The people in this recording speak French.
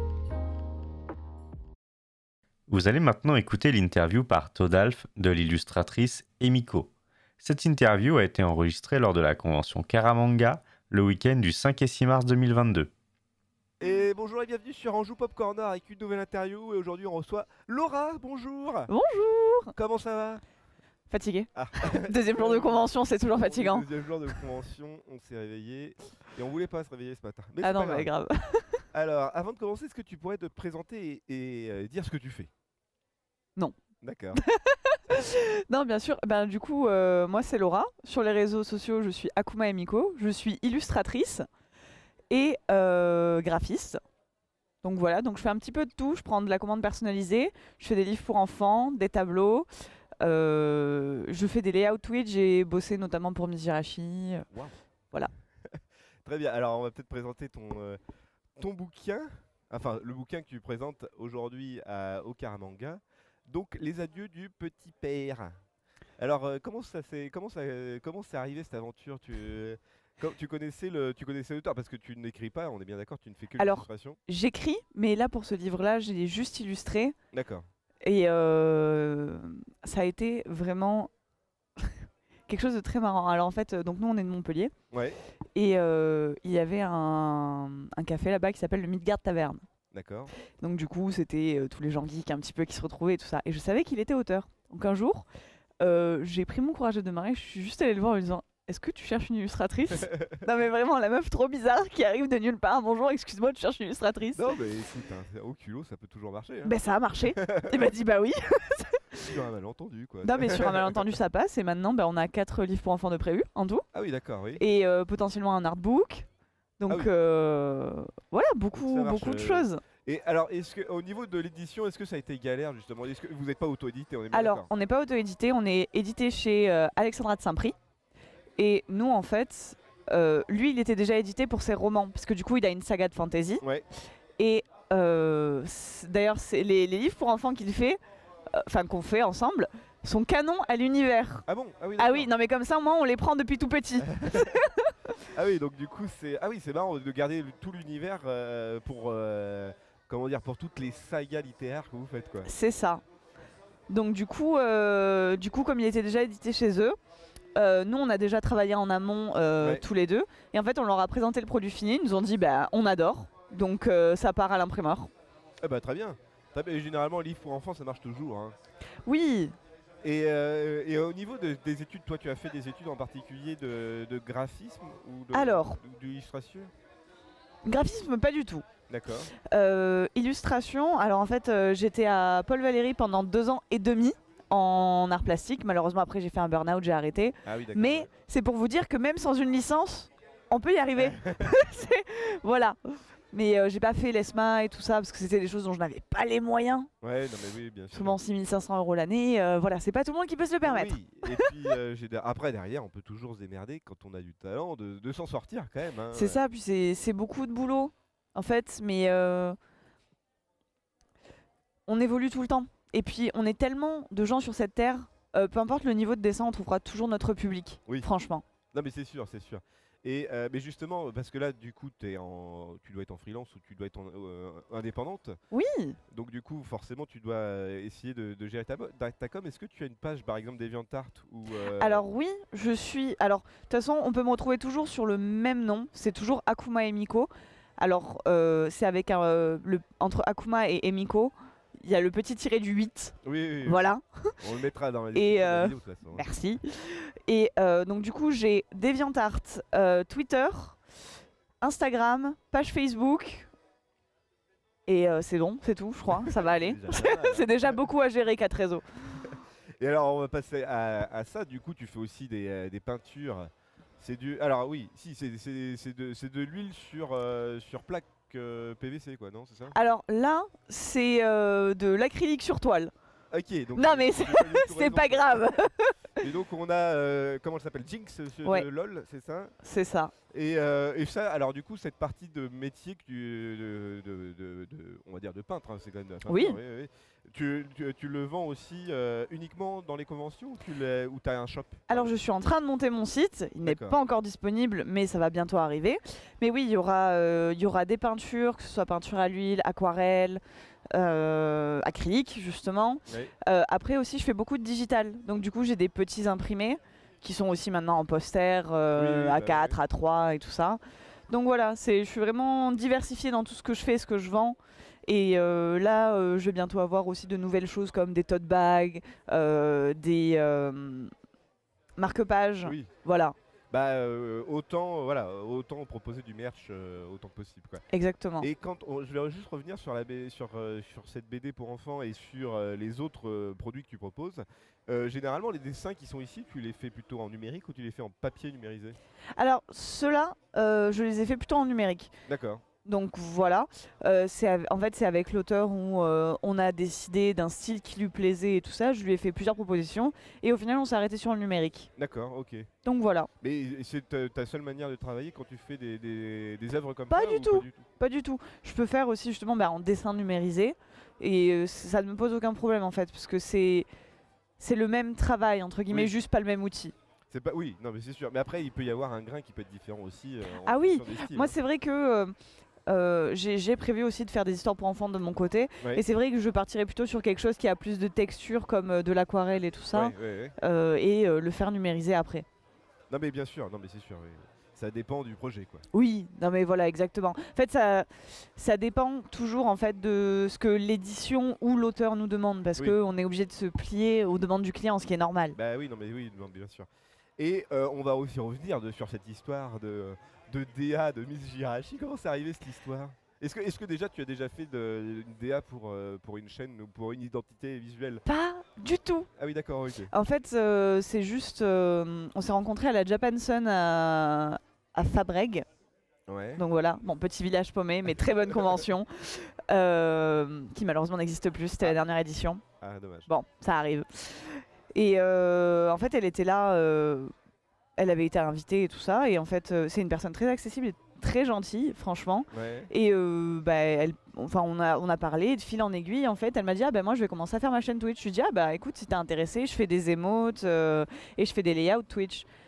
Vous allez maintenant écouter l'interview par Todalf de l'illustratrice Emiko. Cette interview a été enregistrée lors de la convention Karamanga le week-end du 5 et 6 mars 2022. Et bonjour et bienvenue sur Anjou Pop Corner avec une nouvelle interview et aujourd'hui on reçoit Laura, bonjour Bonjour Comment ça va Fatigué. Ah. Oh, Deuxième jour de convention, c'est toujours fatigant. Deuxième jour de convention, on s'est réveillé et on voulait pas se réveiller ce matin. Mais Ah c'est non, pas mais grave. grave. Alors, avant de commencer, est-ce que tu pourrais te présenter et, et, euh, dire ce que tu fais Non. D'accord. Non, bien sûr. Ben, du coup, euh, moi, c'est Laura. Sur les réseaux sociaux, je suis Akuma Emiko. Je suis illustratrice et euh, graphiste. Donc voilà, donc je fais un petit peu de tout. Je prends de la commande personnalisée, je fais des livres pour enfants, des tableaux. euh, je fais des layouts Twitch, j'ai bossé notamment pour Mizirashi. Très bien. Alors, on va peut-être présenter ton, euh, ton bouquin, enfin, le bouquin que tu présentes aujourd'hui à Okaramanga. Donc, Les adieux du petit père. Alors, euh, comment ça s'est comment ça, comment c'est arrivé cette aventure tu, euh, com- tu connaissais le tu connaissais l'auteur parce que tu n'écris pas, on est bien d'accord, tu ne fais que Alors- l'illustration. J'écris, mais là pour ce livre-là, j'ai juste illustré. D'accord. Et euh, ça a été vraiment quelque chose de très marrant. Alors en fait, euh, donc nous on est de Montpellier Ouais, et euh, il y avait un, un café là-bas qui s'appelle le Midgard Taverne. d'accord. Donc du coup, c'était euh, tous les gens geeks un petit peu qui se retrouvaient et tout ça. Et je savais qu'il était auteur. Donc un jour, euh, j'ai pris mon courage à deux mains et je suis juste allée le voir en lui disant Est-ce que tu cherches une illustratrice Non mais vraiment, la meuf trop bizarre qui arrive de nulle part. Bonjour, excuse-moi, tu cherches une illustratrice Non, mais écoute, hein, c'est- au culot, ça peut toujours marcher. Hein. Ben ça a marché. Il m'a dit Bah oui. Sur un malentendu, quoi. Non, mais sur un malentendu, ça passe. Et maintenant, ben, on a 4 livres pour enfants de prévu, en tout. Ah oui, d'accord, oui. Et euh, potentiellement un artbook. Donc, Ah oui. euh, voilà, beaucoup, Ça marche, beaucoup de euh, choses. Et alors, est-ce que au niveau de l'édition, est-ce que ça a été galère justement Est-ce que vous n'êtes pas auto-édité On est bien Alors, d'accord. on n'est pas auto-édité, on est édité chez euh, Alexandra de Saint-Prix. Et nous, en fait, euh, lui, il était déjà édité pour ses romans, parce que du coup, il a une saga de fantasy. Ouais. Et euh, c'est- d'ailleurs, c'est les, les livres pour enfants qu'il fait, euh, enfin qu'on fait ensemble, sont canons à l'univers. Ah bon Ah oui. Ah d'accord. oui, non mais comme ça, au moins, on les prend depuis tout petit. Ah oui, donc du coup, c'est ah oui, c'est marrant de garder le- tout l'univers euh, pour euh, comment dire pour toutes les sagas littéraires que vous faites quoi. C'est ça. Donc du coup, euh, du coup, comme il était déjà édité chez eux, euh, nous on a déjà travaillé en amont euh, Ouais. tous les deux. Et en fait, on leur a présenté le produit fini. Ils nous ont dit, bah, on adore. Donc euh, ça part à l'imprimeur. Ah bah très bien. Très bien. Et Généralement, livre pour enfants, ça marche toujours. hein. Oui. Et, euh, et au niveau de- des études, toi, tu as fait des études en particulier de, de graphisme ou de- Alors. ou d'illustration Graphisme, pas du tout. D'accord. Euh, illustration. Alors en fait, euh, j'étais à Paul Valéry pendant deux ans et demi en art plastique. Malheureusement, après, j'ai fait un burn-out, j'ai arrêté. Ah oui, d'accord. Mais ouais. c'est pour vous dire que même sans une licence, on peut y arriver. C'est- voilà. Mais euh, j'ai pas fait l'ESMA et tout ça parce que c'était des choses dont je n'avais pas les moyens. Ouais, non mais oui, bien sûr. Souvent 6500 euros l'année, euh, voilà, c'est pas tout le monde qui peut se le permettre. Oui, et puis euh, j'ai de- après derrière, on peut toujours se démerder quand on a du talent de, de s'en sortir quand même. hein, C'est ouais. ça, puis c'est c'est beaucoup de boulot en fait, mais euh, on évolue tout le temps. Et puis on est tellement de gens sur cette terre, euh, peu importe le niveau de dessin, on trouvera toujours notre public, Oui. franchement. Non mais c'est sûr, c'est sûr. Et euh, mais justement, parce que là, du coup, es en, tu dois être en freelance ou tu dois être en- euh, indépendante. Oui, Donc du coup, forcément, tu dois euh, essayer de, de gérer ta, bo- ta, ta com. Est-ce que tu as une page, par exemple, DeviantArt ou euh, Alors oui, je suis. Alors de toute façon, on peut me retrouver toujours sur le même nom. C'est toujours Akuma et Miko. Alors euh, c'est avec un, euh, le entre Akuma et Emiko, il y a le petit tiré du 8. Oui, oui, oui, Voilà. on le mettra dans la description de Et, la euh, vidéo, de toute façon, hein. Merci. Et euh, donc du coup, j'ai DeviantArt, euh, Twitter, Instagram, page Facebook. Et euh, c'est bon, c'est tout, je crois. Ça va aller. C'est déjà pas mal, hein. C'est déjà beaucoup à gérer quatre réseaux. Et alors, on va passer à, à ça. Du coup, tu fais aussi des, euh, des peintures. C'est du. Alors, oui, si, c'est c'est- c'est de, c'est de l'huile sur, euh, sur plaque euh, PVC, quoi, non C'est ça Alors là, c'est euh, de l'acrylique sur toile. Ok, donc. Non, mais c'est- j'ai lu tout C'est raison. pas grave, Et donc, on a. euh, comment elle s'appelle Jinx sur Ouais. euh, LOL, c'est ça c'est ça. et, euh, et ça, alors du coup, cette partie de métier que tu, de, de- de- de- on va dire de peintre, hein, c'est quand même de la peinture, Oui. oui. Tu, tu- tu le vends aussi euh, uniquement dans les conventions ou tu l'as- ou t'as un shop Alors je suis en train de monter mon site, il n'est D'accord. pas encore disponible, mais ça va bientôt arriver. Mais oui, il y aura, euh, il y aura des peintures, que ce soit peinture à l'huile, aquarelle, euh, acrylique justement. Ouais. Euh, après aussi, je fais beaucoup de digital, donc du coup j'ai des petits imprimés qui sont aussi maintenant en poster euh, Oui, oui, bah A4, A3 et tout ça. Donc voilà, c'est, je suis vraiment diversifiée dans tout ce que je fais, ce que je vends. Et euh, là, euh, je vais bientôt avoir aussi de nouvelles choses comme des tote bags, euh, des euh, marque-pages. Oui. Voilà, Bah euh, autant, euh, voilà, autant proposer du merch euh, autant que possible. Quoi. exactement. Et quand on- je vais juste revenir sur la B- sur euh, sur cette BD pour enfants et sur euh, les autres euh, produits que tu proposes. euh, généralement, les dessins qui sont ici, tu les fais plutôt en numérique ou tu les fais en papier numérisé Alors, ceux-là, euh, je les ai fait plutôt en numérique. D'accord. Donc voilà, Euh, c'est av- en fait c'est avec l'auteur où euh, on a décidé d'un style qui lui plaisait et tout ça. Je lui ai fait plusieurs propositions et au final on s'est arrêté sur le numérique. D'accord. Ok. Donc voilà, Mais c'est ta, ta seule manière de travailler quand tu fais des, des, des œuvres comme Pas ça du ou tout. pas du tout. Je peux faire aussi justement bah, en dessin numérisé et euh, c- ça ne me pose aucun problème en fait parce que c'est c'est le même travail entre guillemets, Oui. juste pas le même outil. C'est pas oui, non mais c'est sûr. Mais après, il peut y avoir un grain qui peut être différent aussi. euh, en Ah oui, fonction des styles, Moi, hein. c'est vrai que euh, euh, j'ai j'ai prévu aussi de faire des histoires pour enfants de mon côté. Ouais. Et c'est vrai que je partirais plutôt sur quelque chose qui a plus de texture, comme euh, de l'aquarelle et tout ça, Ouais, ouais, ouais. euh, et euh, le faire numériser après. Non mais bien sûr, non mais c'est sûr. oui. Ça dépend du projet quoi. Oui, non mais voilà, exactement. En fait, ça, ça dépend toujours en fait de ce que l'édition ou l'auteur nous demande, parce Oui. que qu'on est obligé de se plier aux demandes du client, ce qui est normal. Bah oui, non mais oui, non, bien sûr. Et euh, on va aussi revenir de- sur cette histoire de, de DA de Miss Jirachi. Comment c'est arrivé cette histoire Est-ce que, est que déjà tu as déjà fait de, une DA pour, euh, pour une chaîne ou pour une identité visuelle Pas du tout. Ah oui d'accord, ok. En fait, euh, c'est juste, euh, on s'est rencontrés à la Japan Sun à, à Fabreg. Ouais. Donc voilà, bon, petit village paumé, mais très bonne convention, euh, qui malheureusement n'existe plus, c'était la dernière édition. Ah dommage. Bon, ça arrive. Et euh, en fait, elle était là, euh, elle avait été invitée et tout ça, et en fait, euh, c'est une personne très accessible et très gentille, franchement. Ouais. Et euh, bah, elle, enfin, on a, on a parlé de fil en aiguille. En fait, elle m'a dit ah bah moi je vais commencer à faire ma chaîne Twitch. Je lui ai dit ah bah écoute si t'es intéressé, je fais des émotes euh, et je fais des layouts Twitch.